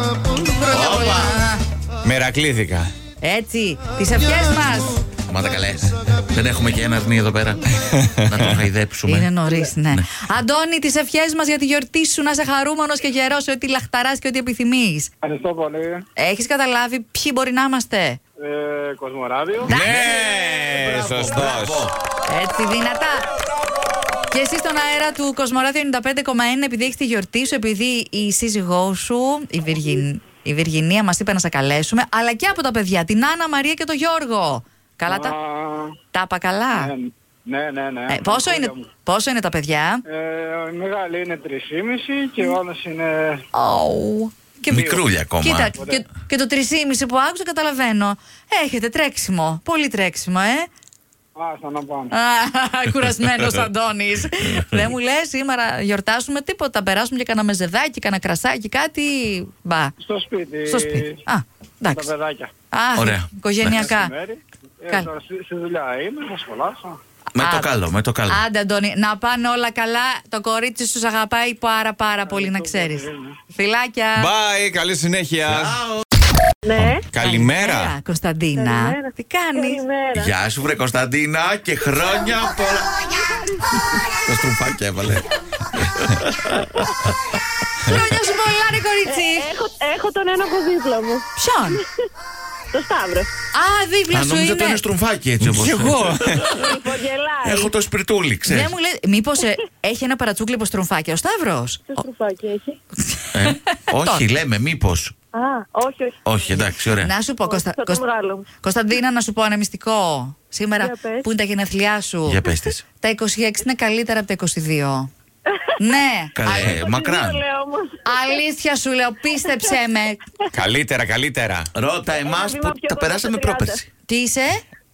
πολλά Χρόνια πολλά. Μερακλήθηκα. Έτσι, τις ευχές μας. Μα τα καλέ. Δεν έχουμε και ένα αρνί εδώ πέρα. να το χαϊδέψουμε. Είναι νωρί, ναι. Αντώνη, τις ευχές μας για τη γιορτή σου, να είσαι χαρούμενος και γερός σε ό,τι λαχταράς και ό,τι επιθυμείς. Ευχαριστώ πολύ. Έχεις καταλάβει ποιοι μπορεί να είμαστε. Ε, Κοσμοράδιο. Ναι, σωστό. Έτσι, δυνατά. Και εσύ στον αέρα του Κοσμοράδιο 95,1 επειδή έχει τη γιορτή σου, επειδή η σύζυγό σου, η, Βυργιν- η Βυργινία, μας είπε να σε καλέσουμε, αλλά και από τα παιδιά, την Άννα Μαρία και τον Γιώργο. Καλά τα. Α, Τα είπα καλά. ναι, Ναι, ναι, ναι. Ε, πόσο, είναι, πόσο είναι τα παιδιά? Ε, η μεγάλη είναι 3,5 και ο άλλος είναι... Ω, Και... Μικρούλια ακόμα. Κοίτα, και, και το 3,5 που άκουσα καταλαβαίνω. Έχετε τρέξιμο. Πολύ τρέξιμο, ε. Άστα να πάμε. Κουρασμένο Αντώνη. Δεν μου λε σήμερα γιορτάσουμε τίποτα. Περάσουμε και κανένα μεζεδάκι, κανένα κρασάκι, κάτι. Μπα. Στο σπίτι. Στο σπίτι. Α, Ε, Τα εντάξει. παιδάκια. Α, Ωραία. οικογενειακά. Μέρη. Ε, Καλ- τώρα στη, στη δουλειά είμαι, θα σχολάσω. Με το Α, καλό, με το καλό. Άντε, Αντώνη, να πάνε όλα καλά. Το κορίτσι σου σ' αγαπάει πάρα πάρα πολύ, να ξέρει. Φιλάκια. Bye, καλή συνέχεια. Ναι, Καλημέρα. Κωνσταντίνα. Καλημέρα. Τι κάνει. καλημέρα. Γεια σου, βρε Κωνσταντίνα, και χρόνια πολλά. Το στρουμφάκι έβαλε. Χρόνια σου πολλά, ρε κορίτσι. Έχω, έχω τον ένα από δίπλα μου. Ποιον. Το Σταύρο. Α, δίπλα Αν σου νόμιζα το είναι Ε, είναι. στρουμφάκι έτσι όπως Κι εγώ. Λοιπόν, γελάει. Έχω το σπιρτούλι, Δεν ξέρεις. Ναι, μου λε, μήπω έχει ένα παρατσούκλι από στρομφάκια. Ο Σταύρο. Τι στρουφάκι έχει. Ε, Όχι, Τον. λέμε, μήπως. Α, όχι, όχι. Όχι, εντάξει, ωραία. Να σου πω, Κωνστα... Θα το Κωνστα- βγάλω. Κωνσταντίνα, να σου πω ένα μυστικό. Σήμερα Για πες. που είναι τα γενέθλιά σου. Για πες της. Τα 26 είναι καλύτερα από τα 22. ναι. Καλέ, Ε, μακράν. Το λέω όμως. Αλήθεια σου λέω, πίστεψέ με. καλύτερα, καλύτερα. Ρώτα εμάς βήμα που πιο τα κοντά περάσαμε στα 30. πρόπερση. Τι είσαι,